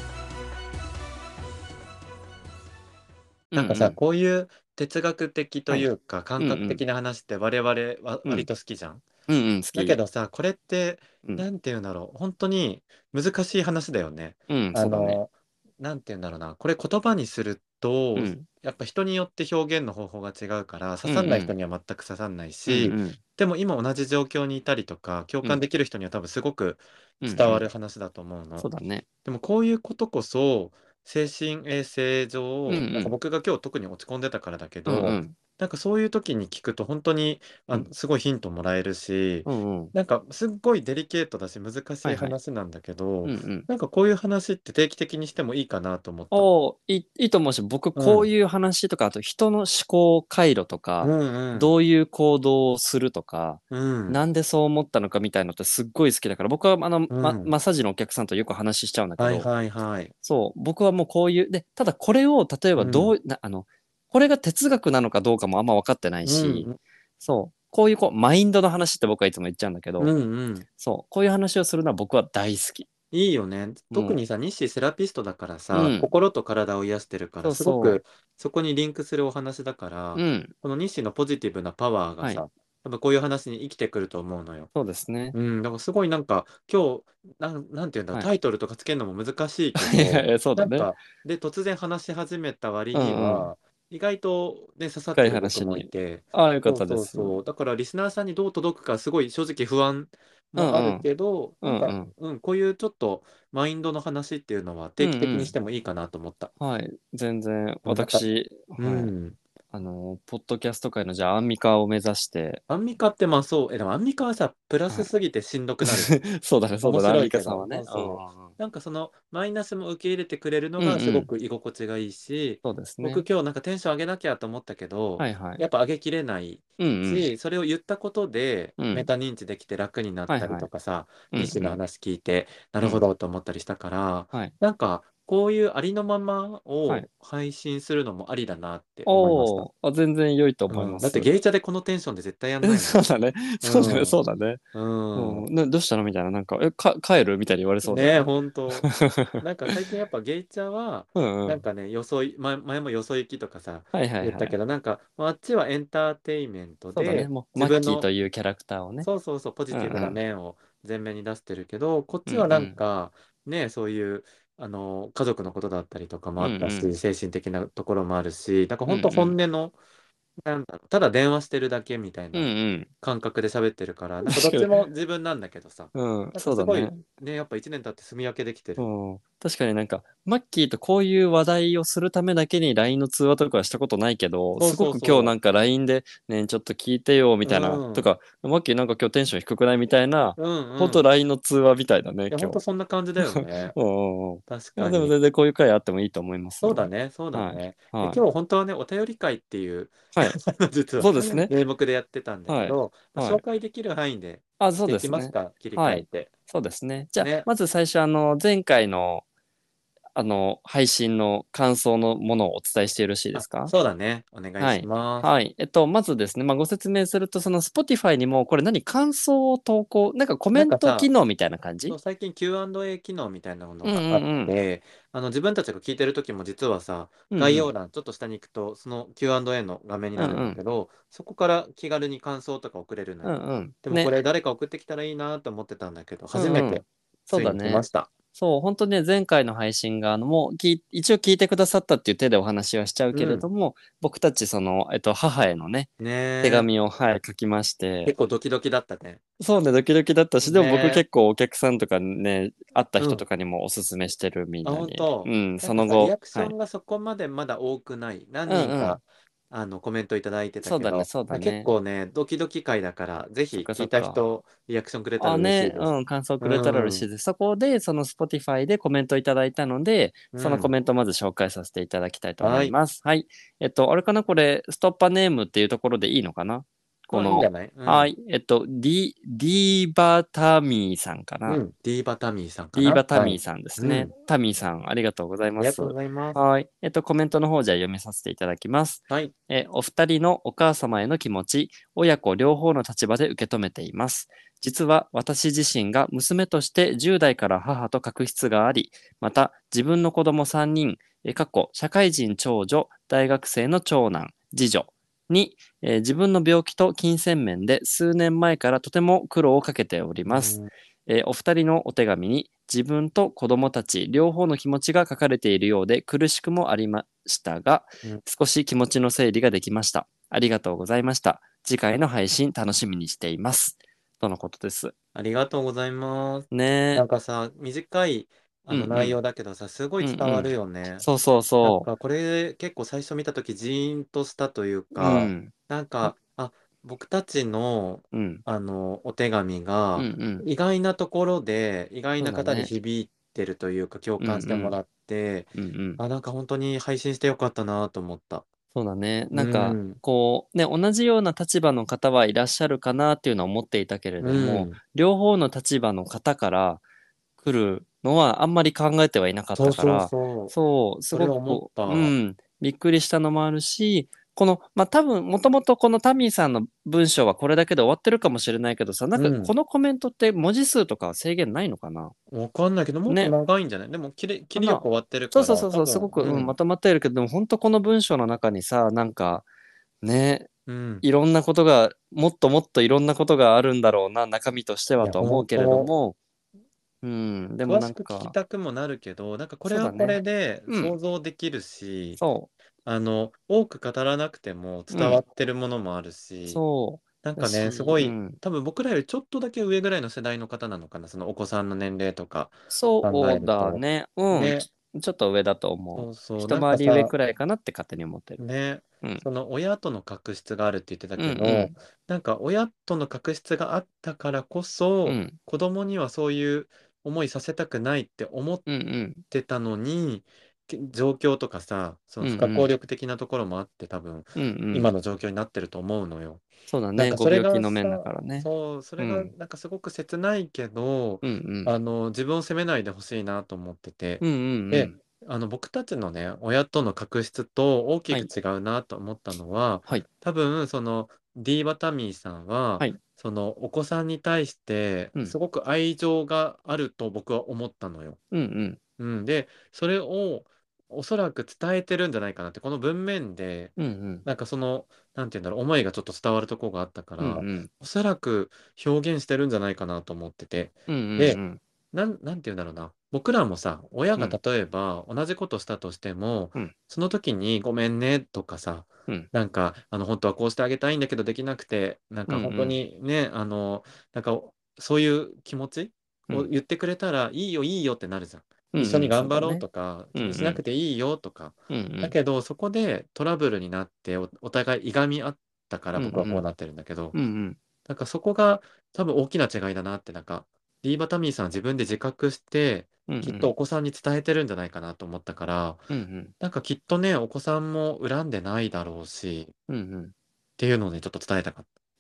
なんかさ、ううこういう哲学的というか、感覚的な話って我々はうん割と好きじゃん。うんうん、好きだけどさ、これって、うんなんて言うんだろう。本当に難しい話だよね。うん、あそうだね。の、なんて言うんだろうな。これ言葉にすると、うんやっぱ人によって表現の方法が違うから、刺さんない人には全く刺さんないし、うんうんでも今同じ状況にいたりとか、共う感んできる人には多分すごく伝わる話だと思うの。そうだね。でもこういうことこそ、精神衛生上、うんうんなんか僕が今日特に落ち込んでたからだけうんど、うん。なんかそういう時に聞くと本当にあうんすごいヒントもらえるし、うんうん。なんかすっごいデリケートだし難しはいいはい話なんだけど、うんうん。なんかこういう話って定期的にしてもいいかなと思った。おーいいいいと思うし、僕、こういう話とか、あと人の思考回路とうか、んうん、どういう行動をするとか、うん、なんでそう思ったのかみたいのってすっごい好きだから、僕はあの、まうんマッサージのお客さんとよく話ししちゃうんだけど、はいはいはい。そう、僕はもうこういう、で、ただこれを例えばどう、なあの、これが哲学なのかどうかもあんま分かってないし、うんそう、こういうこう、マインドの話って僕はいつも言っちゃうんだけど、うんうん。そう、こういう話をするのは僕は大好き。いいよね。特にさ、日誌セラピストだからさ、うん心と体を癒してるから、そうすそうごくそこにリンクするお話だから、うん、この日誌のポジティブなパワーがさ、多分こういう話に生きてくると思うのよ。そうですね。うん、だからすごいなんか、今日、なん、なんていうんだろう、はいタイトルとかつけるのも難しいいけ やいど、やそうだね。なんか、で、突然話し始めた割にうんは、意外とね、刺さってるし僕っかもり話にいて、ああ、よかそったうでそうす。そう、だからリスナーさんにどう届くか、すごい正直不安もあるけど、うんうんなうんか、うん、こういうちょっとマインドの話っていうのは定期的にしてもいいかなと思った。はい、全然、うんなんか私、うはい、ん。あの、ポッドキャスト界のじゃあ、アンミカを目指 して、アンミカってまあそう、え、でもアンミカはさ、プラスすぎてしんどくなる。そうだね、そうだね、ア面ン白いミけカどさんはね。そうそううんうんうんなんかそのマイナスも受け入れてくれるのうんうがんすごく居心地がいいし、そうですね。僕今日なんかテンション上げなきゃと思ったけど、はいはい。やっぱ上げきれないうんうんし、それを言ったことでうんメタ認知できて楽になったりとかさ、うん西の話聞いて、なるほどと思ったりしたから、はいなんかこういうありのままをはい配信するのもありだなって思いましおーあ全然良いとた。思いうんます。だってゲイチャでこのテンションで絶対やんない そもうだね。そうだうんね。そうだね。ん。うんなどうしたのみたいな。なんか、え、か帰るみたいに言われそうだねえ、ほ んと。なんか最近やっぱゲイチャは、うんうん。なんかね、よそい、前前もよそ行きとかさ、はいはい言っはたけい。ど、なんか、まああっちはエンターテインメントそうだね。で、もう、マ自分のッキーというキャラクターをね。そうそうそう、ポジティブうんなうん面を前面に出してるけど、こっちはなんか、ね、そういう、あの、家族のことだったりとかもあったうんうし、ん精神的なところもあるし、なんか本当うんう本音の、なんだろう、ただ電話してるだけみたいうんう。なん感覚で喋ってる から、なんかど確っかにちも自分なんだけどさ、うんな、んかそうすだごいね。、ね、やっぱ一年経って住み分けできてうる。ん、確かになんかマッキーとこういう話題をするためだけに LINE の通話とかはしたことないけそうど、そうすそうごく今日なんか LINE で、ね、ちょっと聞いてよみたいな、うんとか、マッキーなんか今日テンション低くないみたいな、うん、うん。ほんと LINE の通話みたいだね、いや、今本当日。。そんな感じだよねうんうんうん確いやかでもに。全然こういう回あってもいいと思います。そうだね、そうだね。はい。で今日本当はね、お便り会っていう、はい あの実はそうですね名目でやってたんだけど、まあはい紹介できる範囲であ、そうでですきますね。か、切り替えて。そうですね。じゃあ、ねまず最初、あの、前回の、あの、配信の感想のものをお伝えしてよろしいですかあそうだね、お願いします。はい。えっと、まずですね、まあ、ご説明すると、その Spotify にも、これ何感想を投稿、なんかコメンなんかトさ機能みたいな感じそう最近 Q&A 機能みたいなものがうんうあって、んうんあの自分たちが聞いてる時も実はさ、うんうん概要欄ちょっと下に行くとその Q&A の画面になるんだけど、そこから気軽に感想とか送れるのうよ、んうん。でもこれ誰か送ってきたらいいなと思ってたんだけど、初めうんうんてつそういだに来ねま。した。そう、本当ね、前回の配信が、あの、もう聞い、一応聞いてくださったっていう手でお話はしちゃうけれども、僕たち、その、えっと、母へのね、ねえ手紙を、はい、書きまして、結構ドキドキだったね。そうね、ドキドキだったし、でもね僕結構お客さんとかね、会った人とかにもおすすめしてるみんなあ本に。当うん、そなのんかさ後。リアクシはョいンがそこまでまだ多くない。何人か、うんうんあのコメントいただいてたけど、そうだねそうだね結構ね、ドキドキ回だから、ぜひそっかそ聞っいたか人、リアクションくれたらあ嬉しいねで、す。うん、感想くれたら嬉しいです。そこで、その Spotify でコメントいただいたので、そのコメントまず紹介させていただきたいと思います。はい。えっと、あれかなこれ、ストッパネームっていうところでいいのかなこまあいいんのじゃ、ない、うんはい。えっと、ディ、ディーバタミーさんかな、うん、ディーバタミーさんかデな。ィーバタミーささんですね。うんタミーさん、ありがとうございあまりがすとう。ございます。はい。えっと、コメントの方じゃあ読みさせていただきます。はい。えーお二人のお母様への気持ち、親子両方の立場で受け止めています。実は私自身が娘として10代から母と確執があり、また自分の子供3人、えーかっこ社会人長女、大学生の長男、次女に、えー自分の病気と金銭面で数年前からとても苦労をかけております。うんえーお二人のお手紙に自分と子供たち両方の気持ちが書かれているようで苦しくもありましたが、うん少し気持ちの整理ができました。ありがとうございました。次回の配信楽しみにしています。とのことです。ありがとうございます。ねなんかさ、短いあうんのうん内容だけどさ、すごい伝わるよね。え。そうそうそなんかこれ結構最初見た時ジーンとしたというう。うか、ん。なんかあ僕たちのうん。あのお手紙うがんうん。意外なところで意外なそうだ方ねに響いてるというか共感してもらって、うんうん。あなんか本当に配信してよかったなと思った。そうだね。なんか、うんこう、ね、同じような立場の方はいらっしゃるかなっていうのは思っていたけれどうも、ん両方の立場の方から来るのはあんまり考えてはいなかっそたうかそうら、そう。そう、すそごれはく思こう、ったうん、びっくりしたのもあるし、この、まあ、多分、もともとこのタミーさんの文章はこれだけで終わってるかもしれないけどさ、なんうんかこのコメントって文字数とか制限ないのかな、わかんないけど、もっとね長いんじゃないでも、きれ、切りよく終わってるかそうら。そうそ多うそう、分すごく、うんうんまとまってるけど、でも本当この文章の中にさ、なんか、ね、うんいろんなことが、もっともっといろんなことがあるんだろうな、中身としてはいやとは思うけれども、うん、でも詳なしんく聞きか、たくもなるけど、なんかこれそうはだねこれでうん想像できるし、そあの、多く語らなくても伝わってるものもあるし、う、そなんう。かね、だしすごい、うん多分僕らよりちょっとだけ上ぐらいの世代の方なのかな、そのお子さんの年齢とか。そうだね。うん、ね、ちょっと上だと思。そううそう、一回り上くららいかなって勝手に思ってる。ね、うんその親との確執があるって言ってたけど、うんうんなんか親との確執があったからこそ、うん。子供にはそういう思いさせたくないって思っうんうん。てたのに、け状況とかさ、そのうん不うん可抗力的なところもあって、多分うんうん。今の状況になってると思うのよ。そうだなんね。かごそれ病が気の面ださからね。そう、それがうんなんかすごく切ないけど、うんうん。あの自分を責めないでほしいなと思ってて、うんうんうでん。あの僕たちのね親との確執と大きく違うなと思ったのは、はい多分そのディーバタミーさんは、はいそのお子さんに対してうんすごく愛情があると僕は思ったのよ。うんうん。うん、でそれをおそらく伝えてるんじゃないかなってこの文面でうんうん。なんかそのなんて言うんだろう思いがちょっと伝わるとこがあったかうら、んうん。おそらく表現してるんじゃないかなと思ってて。うんうんでうん。なん、なんて言うんだろうな。僕らもさ、親がうん例えば同じことしたとしても、うんその時にごめんねとかさ、うんなんか、あの、本当はこうしてあげたいんだけどできなくて、なんかうんうん本当にね、あの、なんかそういう気持ちうんを言ってくれたら、いいよいいよってなるじゃん。うん一緒に頑張ろうとか、うん気にしなくていいよとか、うんうんだけどそこでトラブルになっておお互いいがみ合ったから僕はうんうんこうなってるんだけど、うんうんなんかそこが多分大きな違いだなってなんかリーバタミーさんは自分で自覚してうんうんきっとお子さんに伝えてるんじゃないかなと思ったから、うんうんなんかきっとねお子さんも恨んでないだろうしっうんうんていうのをねちょっと伝えたかっ